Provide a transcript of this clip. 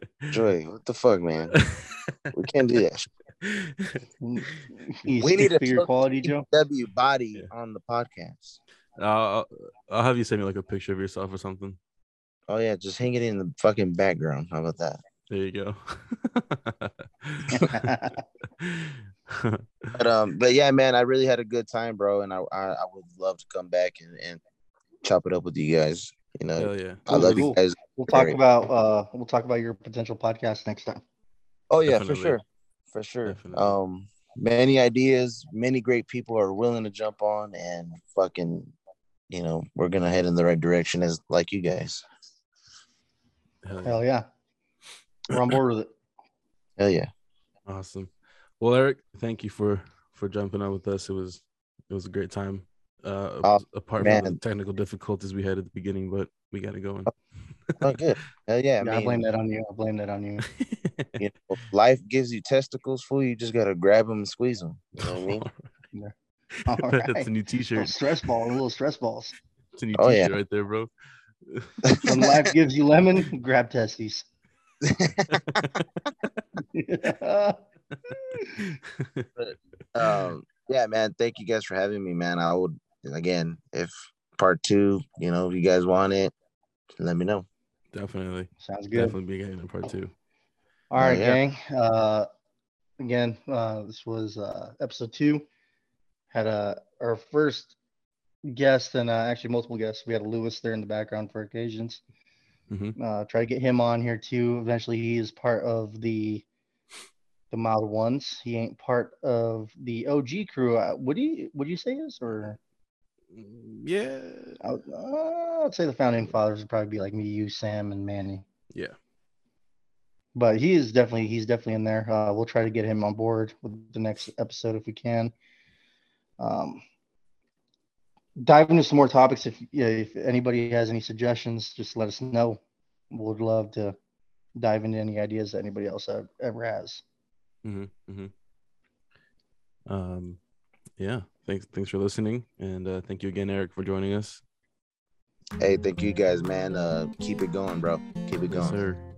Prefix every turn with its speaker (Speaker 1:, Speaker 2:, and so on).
Speaker 1: Joy, what the fuck, man? We can't do that.
Speaker 2: You
Speaker 1: We need
Speaker 2: stick
Speaker 1: a
Speaker 2: figure
Speaker 1: trophy.
Speaker 2: quality, Joe.
Speaker 1: W body
Speaker 3: Yeah.
Speaker 1: on the podcast.
Speaker 3: I'll, I'll have you send me like a picture of yourself or something.
Speaker 1: Oh yeah, just hang it in the fucking background. How about that?
Speaker 3: There you go.
Speaker 1: But um, but yeah, man, I really had a good time, bro, and I I, I would love to come back and, and chop it up with you guys. You know,
Speaker 3: Hell yeah.
Speaker 1: I love
Speaker 2: Cool.
Speaker 1: you guys.
Speaker 2: We'll talk
Speaker 1: Great.
Speaker 2: about uh we'll talk about your potential podcast next time.
Speaker 1: Oh yeah,
Speaker 3: Definitely.
Speaker 1: for sure, for sure.
Speaker 3: Definitely.
Speaker 1: Um, many ideas, many great people are willing to jump on and fucking, you know, we're gonna head in the right direction as like you guys.
Speaker 3: Hell yeah.
Speaker 2: Hell yeah. We're on board with it.
Speaker 1: Hell yeah.
Speaker 3: Awesome. Well, Eric, thank you for for jumping on with us. It was it was a great time. Uh,
Speaker 1: Oh,
Speaker 3: apart from
Speaker 1: man.
Speaker 3: the technical difficulties we had at the beginning, but we got it going.
Speaker 1: Oh, good. Hell
Speaker 2: Yeah,
Speaker 1: yeah. I
Speaker 2: I,
Speaker 1: mean,
Speaker 2: blame that on you. I blame that on you.
Speaker 1: Oh, you know, life gives you testicles, fool. You just gotta grab them and squeeze them. You know what I mean?
Speaker 2: All
Speaker 3: That's
Speaker 2: right.
Speaker 3: a new
Speaker 2: Little
Speaker 3: T-shirt.
Speaker 2: stress ball, little stress balls.
Speaker 3: It's a new
Speaker 1: Oh, yeah.
Speaker 3: T-shirt right there, bro.
Speaker 2: When life gives you lemon, grab testes.
Speaker 1: um, yeah, man. Thank you guys for having me, man. I would again, if part two, you know, if you guys want it, let me know.
Speaker 3: Definitely,
Speaker 2: Sounds good.
Speaker 3: definitely be getting a part two.
Speaker 2: All right,
Speaker 1: Yeah.
Speaker 2: gang. Uh, again, uh, this was uh, episode two. Had uh, our first guest and uh, actually multiple guests. We had Lewis there in the background for occasions.
Speaker 1: Mm-hmm.
Speaker 3: Mhm.
Speaker 2: Uh, try to get him on here too. Eventually, he is part of the the mild ones. He ain't part of the OG crew. Uh, would he? Would you say he is or?
Speaker 3: Yeah,
Speaker 2: I would, uh, I'd say the founding fathers would probably be like me, you, Sam, and Manny.
Speaker 3: yeah.
Speaker 2: but he is definitely he's definitely in there. Uh, we'll try to get him on board with the next episode if we can. Um, dive into some more topics. If yeah, if anybody has any suggestions, just let us know. Would love to dive into any ideas that anybody else have, ever has.
Speaker 3: hmm hmm mm-hmm. Um, yeah. Thanks. Thanks for listening, and uh, thank you again, Eric, for joining us.
Speaker 1: Hey, thank you guys, man. Uh, keep it going, bro. Keep it
Speaker 3: Yes,
Speaker 1: going.
Speaker 3: sir.